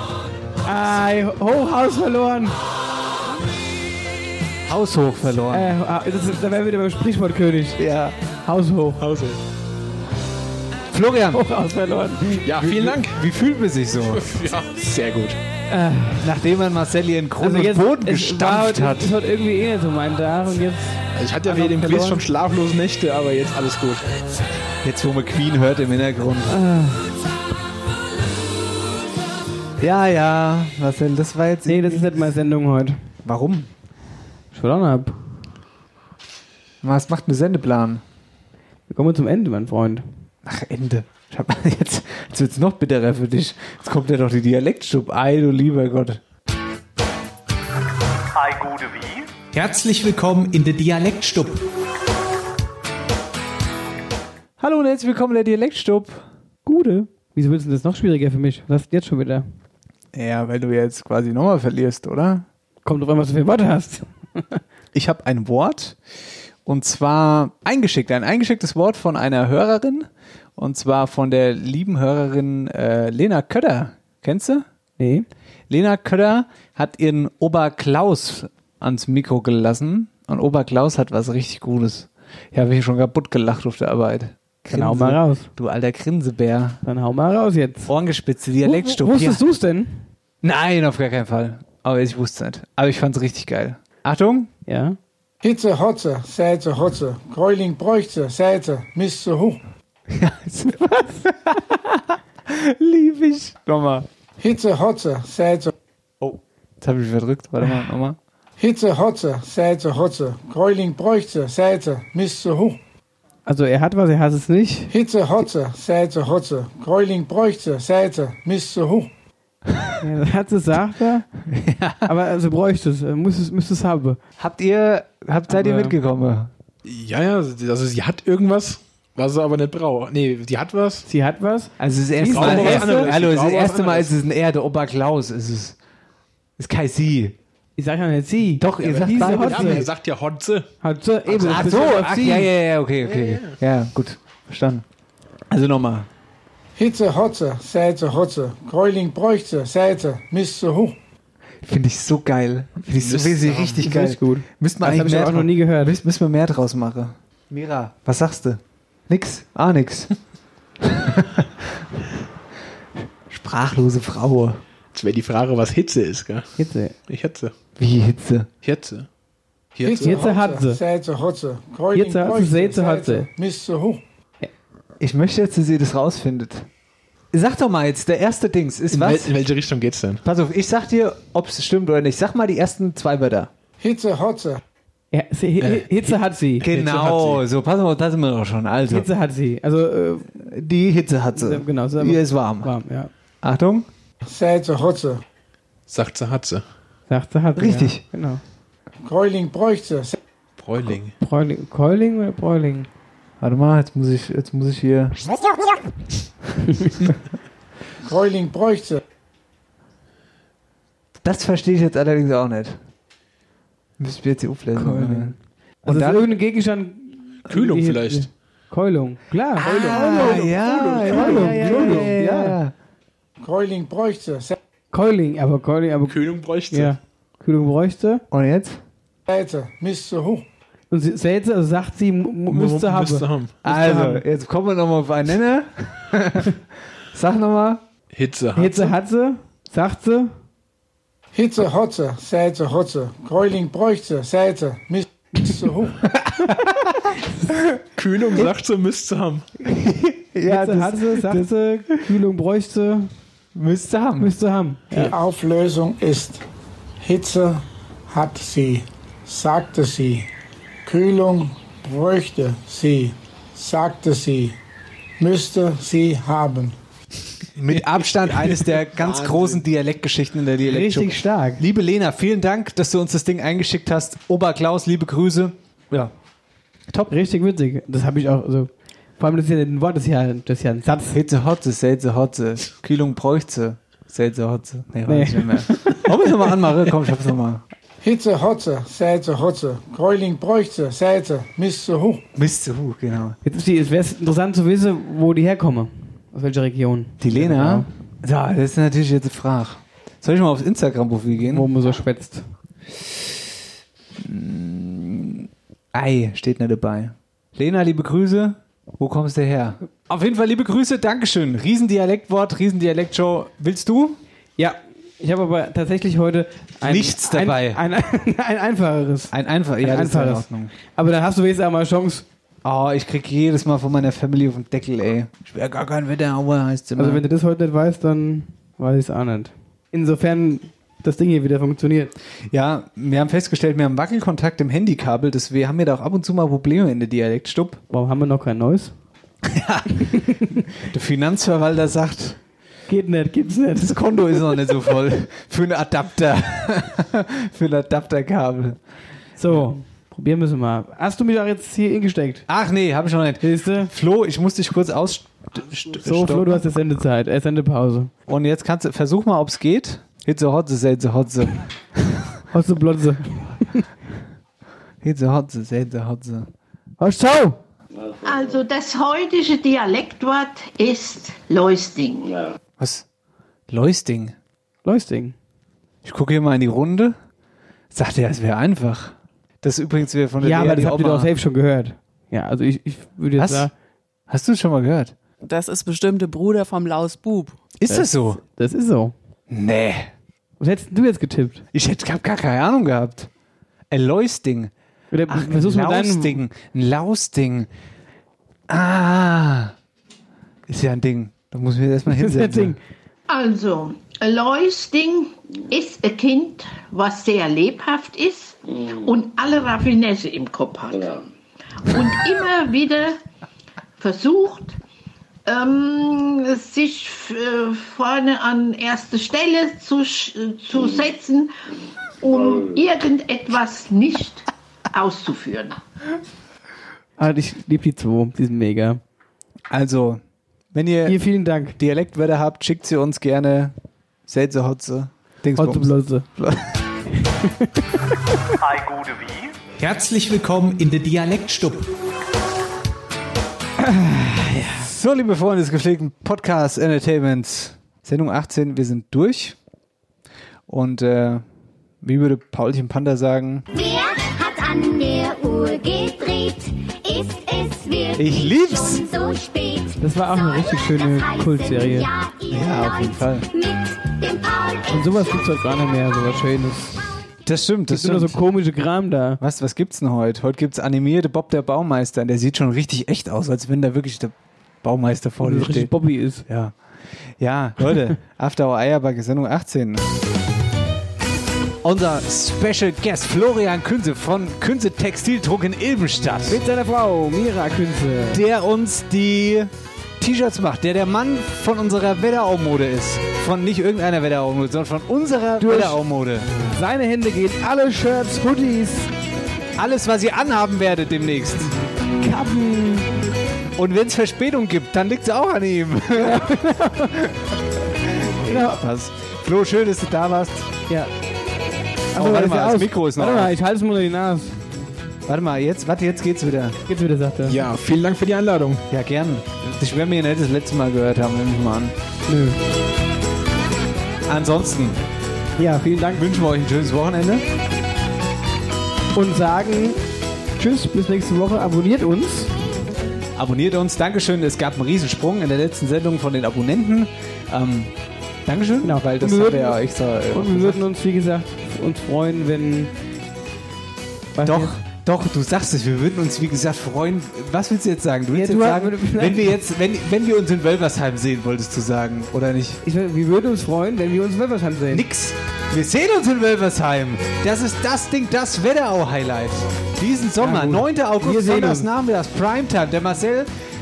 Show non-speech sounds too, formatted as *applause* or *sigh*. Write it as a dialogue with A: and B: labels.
A: Ei, Hochhaus verloren.
B: Haushoch verloren.
A: Äh, ah, das ist, da wären wir wieder beim Sprichwortkönig.
B: Ja.
A: Haushoch.
C: Haushoch.
B: Florian.
A: Hochhaus verloren.
C: Ja, vielen Dank.
B: Oh, Wie fühlt man sich so?
C: *laughs* Ja, sehr gut.
A: Äh,
B: Nachdem man Marcel hier in Grund und Boden
A: Also war
B: gestampft
A: heute,
B: hat.
A: Ist heute irgendwie eh nicht so mein Tag und jetzt.
C: Ich hatte ja wegen dem Quiz schon schlaflose Nächte, aber jetzt alles gut. Ah.
B: Jetzt, wo man Queen hört im Hintergrund. Ja, ja, Marcel, das war jetzt.
A: Nee, das ist nicht meine Sendung heute.
B: Warum?
A: Ich verloren hab.
B: Was macht ein Sendeplan?
A: Wir kommen zum Ende, mein Freund.
B: Ach, Ende. Ich hab, *laughs* jetzt jetzt wird es noch bitterer für dich. Jetzt kommt ja noch die Dialektstub. Ei, du lieber Gott.
D: Ei, gute wie?
E: Herzlich willkommen in der Dialektstub.
B: Hallo und herzlich willkommen in der Dialektstub. Gute.
A: Wieso willst du das noch schwieriger für mich? Was ist jetzt schon wieder?
B: Ja, weil du jetzt quasi nochmal verlierst, oder?
A: Kommt drauf an, was du für Worte hast.
B: ich habe ein Wort und zwar eingeschickt, ein eingeschicktes Wort von einer Hörerin und zwar von der lieben Hörerin äh, Lena Köder. Kennst du?
A: Nee.
B: Lena Köder hat ihren Oberklaus ans Mikro gelassen und Oberklaus hat was richtig Gutes. Ich habe mich schon kaputt gelacht auf der Arbeit.
A: Dann hau Genau, mal raus.
B: Du alter Grinsebär.
A: Dann hau mal raus jetzt.
B: Ohrengespitze,
A: Wo-
B: Dialektstub.
A: wo-
B: hier.
A: Wusstest du es denn?
B: Nein, auf gar keinen Fall. Aber ich wusste es nicht. Aber ich fand es richtig geil. Achtung. *laughs*
A: Ja.
F: Hitze, Hotze, Seize, Hotze, Gräuling, Bräuchze, Seize, Mist so hoch.
B: Lieb ich. Nochmal.
F: Hitze, Hotze, Seize.
B: Oh. Jetzt habe ich mich verdrückt. Warte mal, nochmal.
F: Hitze, Hotze, Seize, Hotze, Gräuling, Bräuchze, Seize, Mist so hoch.
A: Also er hat was, er hat es nicht.
F: Hitze, Hotze, Seize, Hotze, Gräuling, Bräuchze, Seize, Mist so hoch.
A: Er hat es, sagt er. Aber also bräuchte es, äh, muss es, müsste es haben.
B: *laughs* Habt ihr, habt
C: seid ihr
B: mitgekommen?
C: Ja, ja, also sie hat irgendwas, was sie aber nicht braucht. Nee, sie hat was.
A: Sie hat was?
B: Also das
C: Sie
B: erste
C: braucht
B: Mal,
C: was anderes.
B: erste,
C: Sie
B: hallo, das
C: braucht was
B: erste Mal
C: anderes.
B: ist es ein Er, der Oberklaus. Es ist, ist kein Sie.
A: Ich sag ja nicht sie.
B: Doch, ihr sagt
C: Ja,
B: beide
C: aber er
B: Sie.
C: sagt ja Hotze.
A: Hotze, eben.
B: Ach
A: das
B: so,
A: ist
B: ach,
A: sie.
B: ja, ja, ja, okay, okay. Ja, gut. Verstanden. Also nochmal.
F: Hitze, Hotze, Seize, Hotze, Gräuling, Bräuchze, Seize, Mist so hoch.
B: Finde ich so geil. Finde ich so
C: Müsste
B: finde ich Also
C: auch-
B: richtig
C: ist
B: geil.
C: echt gut.
B: Müssten wir
C: Das hab
B: eigentlich
C: ich
B: mehr
C: auch noch
B: dra-
C: nie
A: gehört.
B: Müssten müssen wir mehr draus machen. Mira, was sagst du? Nix? Ah, *laughs* nix. Sprachlose Frau.
C: Jetzt wäre die Frage, was Hitze ist, gell?
A: Hitze.
C: Ich Hitze.
B: Wie Hitze?
C: Hitze.
A: Hitze hat sie.
F: Seize, Hotze, Gräuling,
A: Hitze hat sie,
F: Bräuchze,
A: Seize hat sie.
F: Mist so hoch.
B: Ich möchte jetzt, dass ihr das rausfindet. Sag doch mal jetzt, der erste Dings ist
C: In,
B: was?
C: wel in welche Richtung geht's denn?
B: Pass auf, ich sag dir, ob es stimmt oder nicht. Sag mal die ersten zwei Wörter.
F: Hitze, Hotze,
A: Ja, sie Hi- Hitze hat sie.
B: Genau, so, pass auf, da sind wir doch schon. Also,
A: Hitze hat sie. Also, äh,
B: die Hitze hat sie.
A: genau. so-
B: Hier ist warm.
A: Warm, ja.
B: Achtung.
F: Seize, Hotze,
C: Sagt sie, hat sie.
A: Sagt sie, hat sie.
B: Richtig.
A: Ja. Genau.
F: Gräuling, Bräuchze, Se-
C: Bräuling.
A: Bräuling, Keuling oder Bräuling?
B: Warte mal, jetzt muss ich, jetzt muss ich hier.
F: Greuling bräuchte.
B: Das verstehe ich jetzt allerdings auch nicht. Müssen wir jetzt die auflesen.
A: Greuling. Also ist irgendein Gegenstand. äh,
C: Kühlung
A: die-
C: vielleicht.
A: Keulung, klar.
B: Ah, ja,
A: Keulung, Keulung, ja.
F: Greuling bräuchte. Se-
A: Keuling, aber Keuling, aber.
C: Kühlung bräuchte.
A: Ja. Kühlung bräuchte.
B: Und jetzt?
F: Seite. Mr. Hoch.
A: Und sie- Selze also sagt sie, mu- mu- müsste haben.
C: Müsste haben.
B: Also, jetzt kommen wir nochmal auf ne? einen Nenner. Sag nochmal.
C: Hitze.
A: Hitze hat sie, sagt sie.
F: Hitze, Hotze, Seite, Hotze. Greuling bräuchte. Seite. Mr. Hoch.
C: Kühlung sagt sie, müsste haben.
B: Ja,
A: Hitze hat sie, sagt sie, Kühlung bräuchte,
B: müsste haben.
A: müsste haben.
F: Die Auflösung ist: Hitze hat sie, sagte sie. Kühlung bräuchte sie, sagte sie. Müsste sie haben.
B: Mit Abstand eines *laughs* der ganz großen Dialektgeschichten in der Dialektschule.
A: Richtig stark.
B: Liebe Lena, vielen Dank, dass du uns das Ding eingeschickt hast. Oberklaus, liebe Grüße. Ja.
A: Top. Richtig witzig. Das habe ich auch so. Vor allem, das ist ja ein Wort, das ist ja, das ist ja ein Satz.
B: Hitze Hotze, Selze Hotze, Kühlung bräuchte, Selze Hotze. Nee, nee.
A: Nee.
B: nicht mehr. Komm ich nochmal an, Marie. Komm, ich hab's nochmal.
F: Hitze, Hotze, Seite, Hotze. Greuling bräuchte, Seite, Mr. Hoch.
B: Mist, huh, genau.
A: Jetzt ist die, es wäre interessant zu wissen, wo die herkommen. Aus welcher Region.
B: Die Lena. Ja, das ist natürlich jetzt eine Frage. Soll ich mal aufs Instagram-Profil gehen?
A: Wo man so schwätzt.
B: Ei, steht nicht dabei. Lena, liebe Grüße. Wo kommst du her? Auf jeden Fall liebe Grüße, Dankeschön. Riesendialektwort, Riesendialektshow. Willst du?
A: Ja, ich habe aber tatsächlich heute ein,
B: Nichts dabei.
A: Ein, *laughs* ein, ein einfacheres.
B: Ein einfach, ja,
A: Ein
B: das ist ja in
A: einfaches.
B: Ordnung.
A: Aber dann hast du wenigstens einmal eine Chance.
B: Oh, ich krieg jedes Mal von meiner Family auf den Deckel, ey. Ich wär gar kein Wetterauer, heißt immer.
A: Also wenn du das heute nicht weißt, dann weiß ich es auch nicht. Insofern das Ding hier wieder funktioniert.
B: ja, wir haben festgestellt, wir haben Wackelkontakt im Handykabel, deswegen haben wir da auch ab und zu mal Probleme in der Dialektstub.
A: Warum haben wir noch kein neues?
B: Der Finanzverwalter sagt,
A: Geht nicht, gibt's nicht.
B: das Konto ist noch nicht so voll. *laughs* Für einen Adapter. *laughs* Für ein Adapterkabel.
A: So, probieren müssen wir mal. Hast du mich auch jetzt hier hingesteckt?
B: Ach nee, hab ich noch nicht.
A: Siehst du?
B: Flo, ich muss dich kurz aus.
A: So, Flo, du hast jetzt Sendezeit, äh, Sendepause.
B: Und jetzt kannst du, versuch mal, ob's geht. Hitze, hotze, selze, hotze.
A: Hast du Blotze?
B: Hitze, hotze, selze, hotze.
A: Hast du Schau?
G: Also das heutige Dialektwort ist Leusting.
B: Was? Leusting.
A: Leusting.
B: Ich gucke hier mal in die Runde. Sagt er, es wäre einfach. Das ist übrigens wieder von der
A: Ja,
B: Lea,
A: aber das
B: die
A: habt ihr
B: Oma.
A: doch safe schon gehört. Ja, also ich, ich würde jetzt
B: Was?
A: sagen,
B: Hast du es schon mal gehört?
H: Das ist bestimmt der Bruder vom Laus Bub.
B: Ist das, so?
A: das ist so.
B: Nee.
A: Was hättest du jetzt getippt?
B: Ich hätte hab gar keine Ahnung gehabt. Ein Leusting.
A: Oder
B: Ach, ein
A: versuch's mit deinem-
B: Lausding. Ein Lausding. Ah. Ist ja ein Ding. Da muss ich mir erstmal
A: Das *laughs* ist ein
B: hinsetzen.
A: Ding.
G: Also, Leusting ist ein Kind, was sehr lebhaft ist und alle Raffinesse im Kopf hat. Und immer wieder versucht, ähm, sich äh, vorne an erste Stelle zu, sch- zu setzen, um irgendetwas nicht auszuführen.
A: Ah, ich liebe die zwei, die sind mega.
B: Also, wenn ihr
A: Hier, vielen Dank.
B: Dialektwörter habt, schickt sie uns gerne. Selze Hotze.
A: Hotze
B: Dingsbums.
A: Blotze.
E: Herzlich willkommen in der Dialektstub.
B: So, liebe Freunde des gepflegten Podcast Entertainments, Sendung 18, wir sind durch. Und äh, wie würde Paulchen Panda sagen?
I: Wer hat an der Uhr gedreht? Ist es wirklich
B: Ich lieb's.
I: schon so spät?
A: Das war auch eine richtig schöne Kultserie.
I: Ja, ihr
B: Ja, auf jeden Fall.
I: mit dem Paul
A: Und sowas gibt's heute gar nicht mehr, sowas Schönes.
B: Das stimmt, das
A: Das ist immer
B: stimmt.
A: so komische Kram da.
B: was, was gibt's denn heute? Heute gibt's animierte Bob der Baumeister. Und Der sieht schon richtig echt aus, als wenn da wirklich der Baumeister vor
A: Und
B: dir
A: das richtig
B: steht.
A: Bobby ist.
B: Ja. Ja, Leute, After Our Eierbacke, Sendung 18. Unser Special Guest Florian Künze von Künze Textildruck in Ilbenstadt,
A: Mit seiner Frau, Mira Künze.
B: der uns die T-Shirts macht, der der Mann von unserer Wetteraumode ist. Von nicht irgendeiner Wetteraumode, sondern von unserer
A: Durch-
B: Wetteraumode.
A: Seine Hände gehen alle Shirts, Hoodies,
B: Alles, was ihr anhaben werdet demnächst.
A: Kappen,
B: Und wenn es Verspätung gibt, dann liegt es auch
A: *laughs*
B: an ihm. genau. Was? Flo, schön, dass du da warst.
A: Ja.
B: Oh,
A: Also,
B: warte mal, das Mikro ist noch
A: Warte
B: an.
A: mal, ich halte es mal in die Nase.
B: Warte mal, jetzt, warte, jetzt geht's wieder.
A: Geht's wieder, sagt er.
C: Ja, vielen Dank für die Einladung.
B: Ja, gern. Ich werde mir nicht das letzte Mal gehört haben, nehme ich mal an.
A: Nö.
B: Ansonsten.
A: Ja, vielen Dank.
B: Wünschen wir euch ein schönes Wochenende.
A: Und sagen Tschüss, bis nächste Woche. Abonniert uns.
B: Abonniert uns. Dankeschön. Es gab einen Riesensprung in der letzten Sendung von den Abonnenten. Ähm, Dankeschön. Genau, weil das
A: Und wir
B: hat er
A: würden-
B: ja extra. äh,
A: Und wir würden uns, wie gesagt, uns freuen, wenn. was
B: Doch,
A: jetzt-
B: doch, du sagst es, wir würden uns wie gesagt freuen. Was willst du jetzt sagen? Du willst
A: Ja, du
B: jetzt
A: hast-
B: sagen, *laughs* wenn wir jetzt, wenn, wenn wir uns in Wölversheim sehen, wolltest du sagen, oder nicht?
A: Ich, wir würden uns freuen, wenn wir uns in Wölversheim sehen.
B: Nix. Wir sehen uns in Wölversheim. Das ist das Ding, das Wetterau-Highlight. Diesen Sommer,
A: gut.
B: 9.
A: Wir
B: August,
A: sehen
B: sonntags
A: uns.
B: nachmittags, Primetime. Der Marcel,